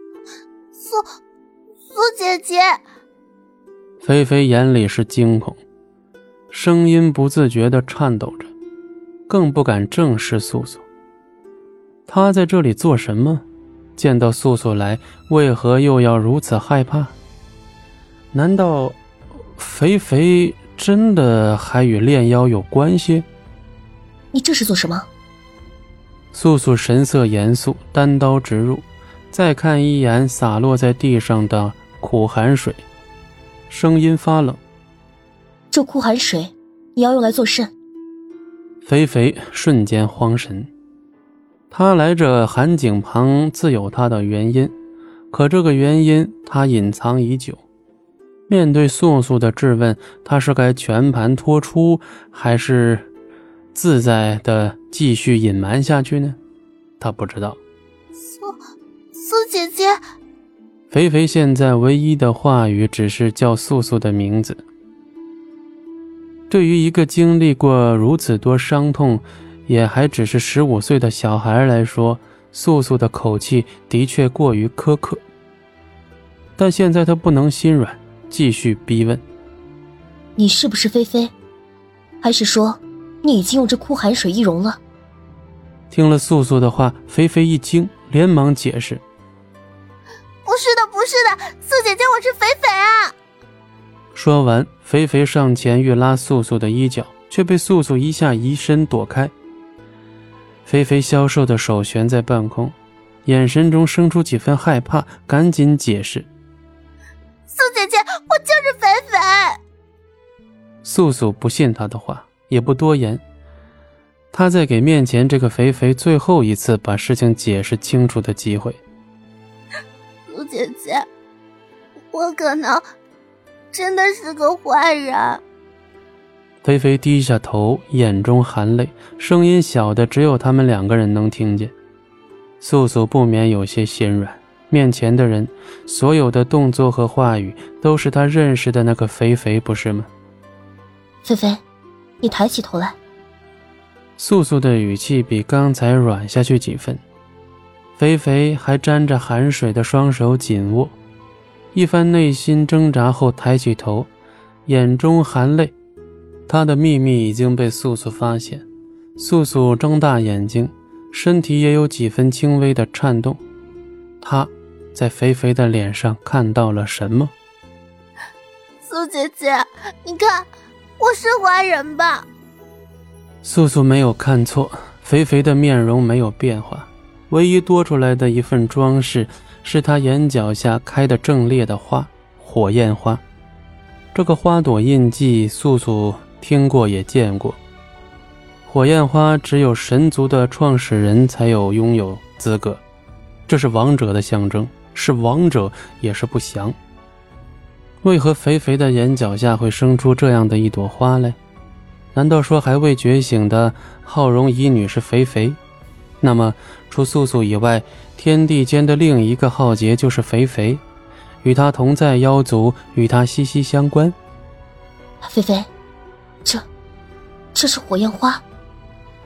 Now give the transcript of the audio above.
苏苏姐姐，菲菲眼里是惊恐，声音不自觉的颤抖着，更不敢正视素素。她在这里做什么？见到素素来，为何又要如此害怕？难道肥肥真的还与炼妖有关系？你这是做什么？素素神色严肃，单刀直入。再看一眼洒落在地上的苦寒水，声音发冷：“这苦寒水，你要用来做甚？”肥肥瞬间慌神。他来这寒井旁，自有他的原因，可这个原因他隐藏已久。面对素素的质问，他是该全盘托出，还是？自在的继续隐瞒下去呢？他不知道。苏苏姐姐，肥肥现在唯一的话语只是叫素素的名字。对于一个经历过如此多伤痛，也还只是十五岁的小孩来说，素素的口气的确过于苛刻。但现在他不能心软，继续逼问：“你是不是菲菲？还是说？”你已经用这枯寒水易容了。听了素素的话，菲菲一惊，连忙解释：“不是的，不是的，素姐姐，我是肥肥啊！”说完，肥肥上前欲拉素素的衣角，却被素素一下移身躲开。肥肥消瘦的手悬在半空，眼神中生出几分害怕，赶紧解释：“素姐姐，我就是肥肥。”素素不信他的话。也不多言，他在给面前这个肥肥最后一次把事情解释清楚的机会。苏姐姐，我可能真的是个坏人。肥肥低下头，眼中含泪，声音小的只有他们两个人能听见。素素不免有些心软，面前的人，所有的动作和话语都是他认识的那个肥肥，不是吗？菲菲。你抬起头来。素素的语气比刚才软下去几分，肥肥还沾着寒水的双手紧握，一番内心挣扎后抬起头，眼中含泪。他的秘密已经被素素发现。素素睁大眼睛，身体也有几分轻微的颤动。他在肥肥的脸上看到了什么？苏姐姐，你看。我是坏人吧？素素没有看错，肥肥的面容没有变化，唯一多出来的一份装饰是他眼角下开的正烈的花——火焰花。这个花朵印记，素素听过也见过。火焰花只有神族的创始人才有拥有资格，这是王者的象征，是王者也是不祥。为何肥肥的眼角下会生出这样的一朵花来？难道说还未觉醒的浩荣遗女是肥肥？那么除素素以外，天地间的另一个浩劫就是肥肥，与他同在妖族，与他息息相关。肥肥，这，这是火焰花。